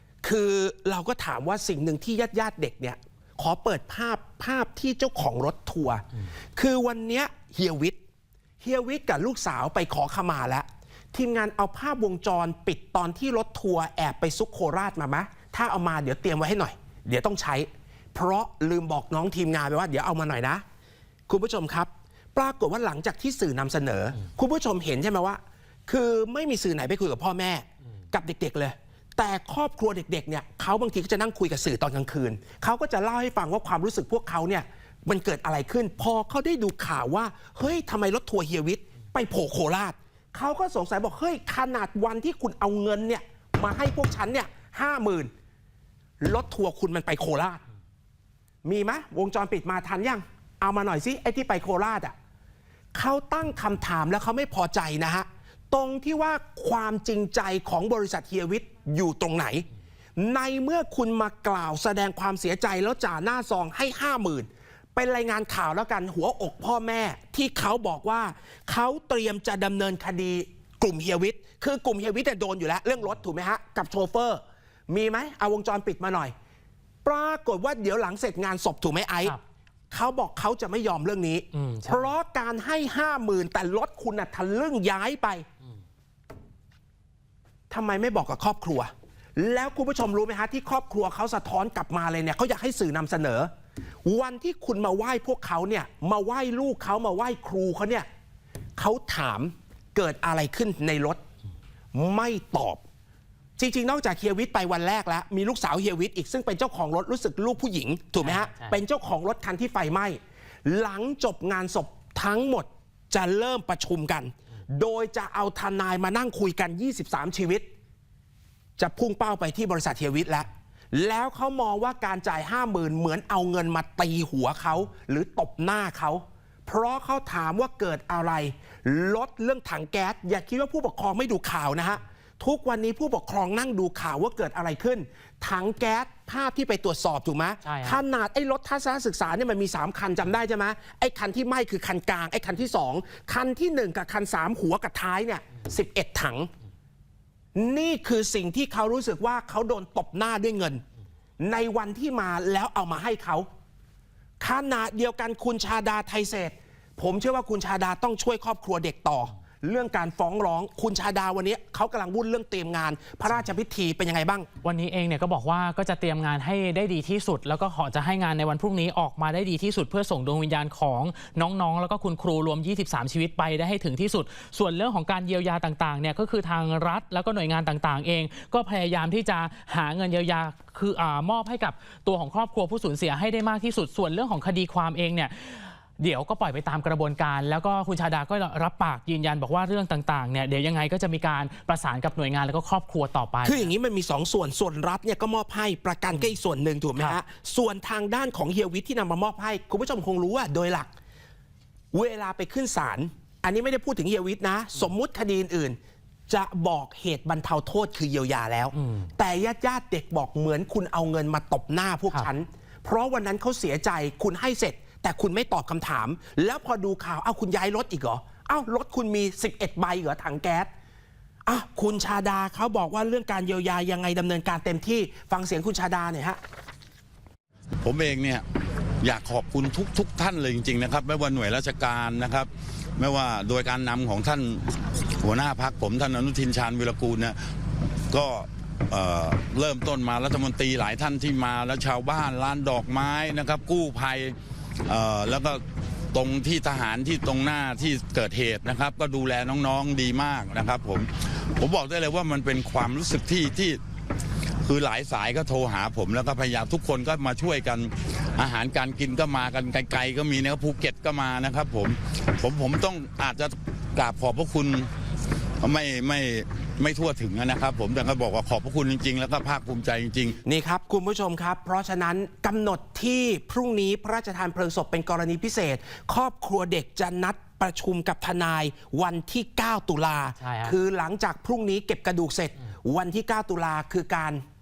คือเราก็ถามว่าสิ่งหนึ่งที่ญาติๆเด็กเนี่ยขอเปิดภาพภาพที่เจ้าของรถทัวร์คือวันนี้เฮียวิทย์เฮียวิทย์กับลูกสาวไปขอขมาแล้ว ทีมงานเอาภาพวงจรปิดตอนที่รถทัวร์แอบไปซุกโคราชมาไหมถ้าเอามาเดี๋ยวเตรียมไว้ให้หน่อย เดี๋ยวต้องใช้ เพราะลืมบอกน้องทีมงานไปว่าเดี๋ยวเอามาหน่อยนะ คุณผู้ชมครับ ปรากฏว่าหลังจากที่สื่อนำเสนอ คุณผู้ชมเห็นใช่ไหมว่า คือไม่มีสื่อไหนไปคุยกับพ่อแม่กับเด็ก ๆ เลย แต่ครอบครัวเด็กๆเนี่ยเขาบางทีก็จะนั่งคุยกับสื่อตอนกลางคืนเขาก็จะเล่าให้ฟังว่าความรู้สึกพวกเขาเนี่ยมันเกิดอะไรขึ้น พอเขาได้ดูข่าวว่าเฮ้ยทำไมรถทัวร์เฮียวิทย์ไปโผล่โคราชเขาก็สงสัยบอกเฮ้ยขนาดวันที่คุณเอาเงินเนี่ยมาให้พวกฉันเนี่ยห้าหมื่นรถทัวร์คุณมันไปโคราช มีไหมวงจรปิดมาทันยัง เอามาหน่อยสิไอ้ที่ไปโคราชอะ เขาตั้งคำถามแล้วเขาไม่พอใจนะฮะ ตรงที่ว่าความจริงใจของบริษัทเฮียวิทย์อยู่ตรงไหน ในเมื่อคุณมากล่าวแสดงความเสียใจแล้วจ่าหน้าซองให้ห้าหมื่นเป็นรายงานข่าวแล้วกันหัวอกพ่อแม่ที่เขาบอกว่าเขาเตรียมจะดำเนินคดีกลุ่มเฮียวิทย์คือกลุ่มเฮียวิทย์เนี่ยโดนอยู่แล้ว เรื่องรถถูกไหมฮะ กับโชเฟอร์ มีไหมเอาวงจรปิดมาหน่อย ปรากฏว่าเดี๋ยวหลังเสร็จงานศพถูกไหมไอซ์ เขาบอกเขาจะไม่ยอมเรื่องนี้อืมใช่เพราะการให้ห้าหมื่นแต่รถคุณน่ะทะลึ่งย้ายไปทำไมไม่บอกกับครอบครัว แล้วคุณผู้ชมรู้ไหมฮะที่ครอบครัวเขาสะท้อนกลับมาเลยเนี่ยเขาอยากให้สื่อนำเสนอ วันที่คุณมาไหว้พวกเขาเนี่ย มาไหว้ลูกเขามาไหว้ครูเขาเนี่ยเขาถามเกิดอะไรขึ้นในรถ ไม่ตอบ จริงๆ นอกจากเฮียวิทย์ไปวันแรกแล้ว มีลูกสาวเฮียวิทย์อีกซึ่งเป็นเจ้าของรถรู้สึกลูกผู้หญิง ถูกไหมฮะ ใช่ เป็นเจ้าของรถคันที่ไฟไหม้หลังจบงานศพทั้งหมดจะเริ่มประชุมกัน โดยจะเอาทนายมานั่งคุยกัน 23 ชีวิต จะพุ่งเป้าไปที่บริษัทเฮียวิทย์แล้ว แล้วเขามองว่าการจ่าย 5 0,000เหมือนเอาเงินมาตีหัวเขา หรือตบหน้าเขา เพราะเขาถามว่าเกิดอะไร ลดเรื่องถังแก๊ส อย่าคิดว่าผู้ปกครองไม่ดูข่าวนะฮะ ทุกวันนี้ผู้ปกครองนั่งดูข่าวว่าเกิดอะไรขึ้น ถังแก๊สภาพที่ไปตรวจสอบถูกไหมใช่ฮะขนาดไอ้รถทัศนศึกษาเนี่ยมันมี 3 คันจำได้ใช่ไหมไอ้คันที่ไหม้คือคันกลาง ไอ้คันที่ 2 คันทีหนึ่1 กับคัน 3 หัวกับท้ายเนี่ย11 ถัง นี่คือสิ่งที่เขารู้สึกว่าเขาโดนตบหน้าด้วยเงิน ในวันที่มาแล้วเอามาให้เขาขณะเดียวกันคุณชาดาไทยเศรษฐ์ผมเชื่อว่าคุณชาดาต้องช่วยครอบครัวเด็กต่อ เรื่องการฟ้องร้องคุณชาดาวันนี้เขากำลังวุ่นเรื่องเตรียมงาน พระราชพิธีเป็นยังไงบ้าง วันนี้เองเนี่ยก็บอกว่าก็จะเตรียมงานให้ได้ดีที่สุด แล้วก็ขอจะให้งานในวันพรุ่งนี้ออกมาได้ดีที่สุด เพื่อส่งดวงวิญญาณของน้องๆ แล้วก็คุณครูรวม 23 ชีวิตไปได้ให้ถึงที่สุด ส่วนเรื่องของการเยียวยาต่างๆเนี่ยก็คือทางรัฐแล้วก็หน่วยงานต่างๆ เอง ก็พยายามที่จะหาเงินเยียวยาคืออมอบให้กับตัวของครอบครัวผู้สูญเสียให้ได้มากที่สุด ส่วนเรื่องของคดีความเองเนี่ย เดี๋ยวก็ปล่อยไปตามกระบวนการ แล้วก็คุณชาดาก็รับปากยืนยันบอกว่าเรื่องต่างๆเนี่ยเดี๋ยวยังไงก็จะมีการประสานกับหน่วยงานแล้วก็ครอบครัวต่อไป คืออย่างนี้มันมีสองส่วนส่วนรัฐเนี่ยก็มอบให้ประกันก็อีกส่วนหนึ่งถูกไหมครัฮะบส่วนทางด้านของเฮียวิทย์ที่นำมามอบให้คุณผู้ชมคงรู้ว่าโดยหลัก เวลาไปขึ้นศาลอันนี้ไม่ได้พูดถึงเฮียวิทย์นะ สมมุติคดีอื่นๆจะบอกเหตุบรรเทาโทษคือเยียวยาแล้ว แต่ญาติญาติๆเด็กบอกเหมือนคุณเอาเงินมาตบหน้าพวกครับฉัน เพราะวันนั้นเขาเสียใจคุณให้เสร็จ แต่คุณไม่ตอบคำถาม แล้วพอดูข่าวเอ้าคุณย้ายรถอีกเหรอเอ้ารถคุณมี 11 ใบเหรอถังแก๊สอะคุณชาดาเขาบอกว่าเรื่องการเยียวยายังไงดำเนินการเต็มที่ฟังเสียงคุณชาดาหน่อยฮะผมเองเนี่ยอยากขอบคุณทุกทุกท่านเลยจริงๆนะครับ ไม่ว่าหน่วยราชการนะครับ ไม่ว่าโดยการนำของท่านหัวหน้าพักผมท่านอนุทินชาญวิรกูลเนี่ยก็เอ่อเริ่มต้นมารัฐมนตรีหลายท่านที่มาแล้วชาวบ้านร้านดอกไม้นะครับ กู้ภัย แล้วก็ตรงที่ทหารที่ตรงหน้าที่เกิดเหตุนะครับ ก็ดูแลน้องๆดีมากนะครับ ผมผมบอกได้เลยว่ามันเป็นความรู้สึกที่ที่คือหลายสายก็โทรหาผมแล้วก็พยายามทุกคนก็มาช่วยกันอาหารการกินก็มากันไกลๆก็มีนะครับภูเก็ตก็มานะครับ ผมผมผมต้องอาจจะกราบขอบพระคุณไม่ไม่ ไม่ทั่วถึงนะครับ ผมแต่ก็บอกว่าขอบพระคุณจริง ๆ แล้วก็ภาคภูมิใจจริงๆนี่ครับ คุณผู้ชมครับ เพราะฉะนั้นกำหนดที่พรุ่งนี้พระราชทานเพลิงศพเป็นกรณีพิเศษ ครอบครัวเด็กจะนัดประชุมกับทนายวันที่ 9 ตุลา ใช่ฮะ คือหลังจากพรุ่งนี้เก็บกระดูกเสร็จ วันที่ 9 ตุลาคือการ